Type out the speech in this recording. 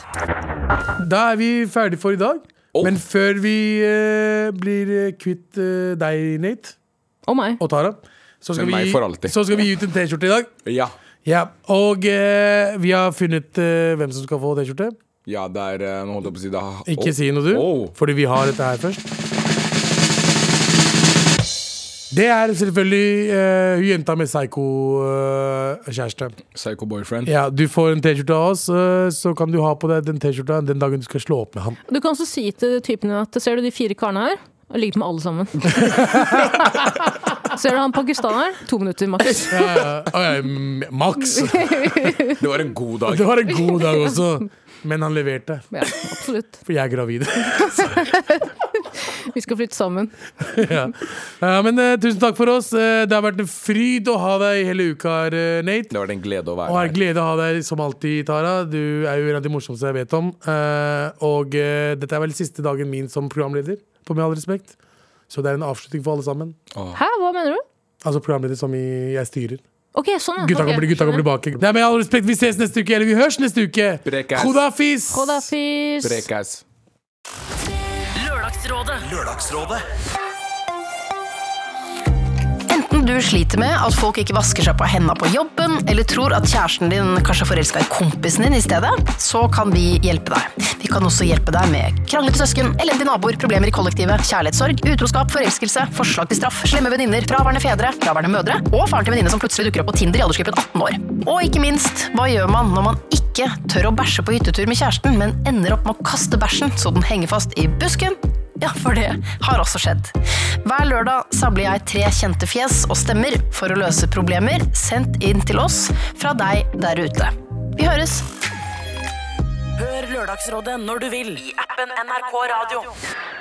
Da er vi ferdig for i dag. Oh. Men før vi eh, blir eh, kvitt eh, deg, Nate, Å meg. og Tara, så skal, Men meg vi, for alltid. så skal vi gi ut en T-skjorte i dag. Ja. Ja, Og eh, vi har funnet eh, hvem som skal få T-skjorte. ja, det er eh, Nå holdt jeg på å si det. Ah, Ikke oh. si noe, du. Oh. Fordi vi har dette her først. Det er selvfølgelig eh, hun jenta med psycho-kjæreste. Psycho boyfriend. ja, du får en T-skjorte av oss, eh, så kan du ha på deg den T-skjorta den dagen du skal slå opp med ham. Du kan også si til typen din at ser du de fire karene her? Jeg ligger med alle sammen. ser du han pakistaneren? To minutter maks. Ja, ja, ja, m- Eh, Max! Det var en god dag. Det var en god dag også. Men han leverte, Ja, absolutt. for jeg er gravid. Vi skal flytte sammen. ja. Ja, men eh, tusen takk for oss. Eh, det har vært en fryd å ha deg hele uka her, eh, Nate. Det var en glede å Og være har her. glede å ha deg som alltid, Tara. Du er jo en av de morsomste jeg vet om. Eh, og eh, dette er vel siste dagen min som programleder, på med all respekt. Så det er en avslutning for alle sammen. Hæ, hva mener du? Altså programleder som i, jeg styrer. Ok, sånn ja. Gutta Ok, kommer, gutta kommer skjønner. tilbake. Nei, med all respekt, vi ses neste uke, eller vi hørs neste uke! Prekes. Kodafis! Kodafis. Prekes. Lørdagsrådet. Enten du sliter med at folk ikke vasker seg på hendene på jobben, eller tror at kjæresten din kanskje er forelska i kompisen din i stedet, så kan vi hjelpe deg. Vi kan også hjelpe deg med kranglete søsken, elendige naboer, problemer i kollektivet, kjærlighetssorg, utroskap, forelskelse, forslag til straff, slemme venninner, fraværende fedre, fraværende mødre og faren til venninne som plutselig dukker opp på Tinder i aldersgruppen 18 år. Og ikke minst, hva gjør man når man ikke tør å bæsje på hyttetur med kjæresten, men ender opp med å kaste bæsjen så den henger fast i busken? Ja, for det har også skjedd. Hver lørdag samler jeg tre kjente fjes og stemmer for å løse problemer sendt inn til oss fra deg der ute. Vi høres! Hør Lørdagsrådet når du vil i appen NRK Radio.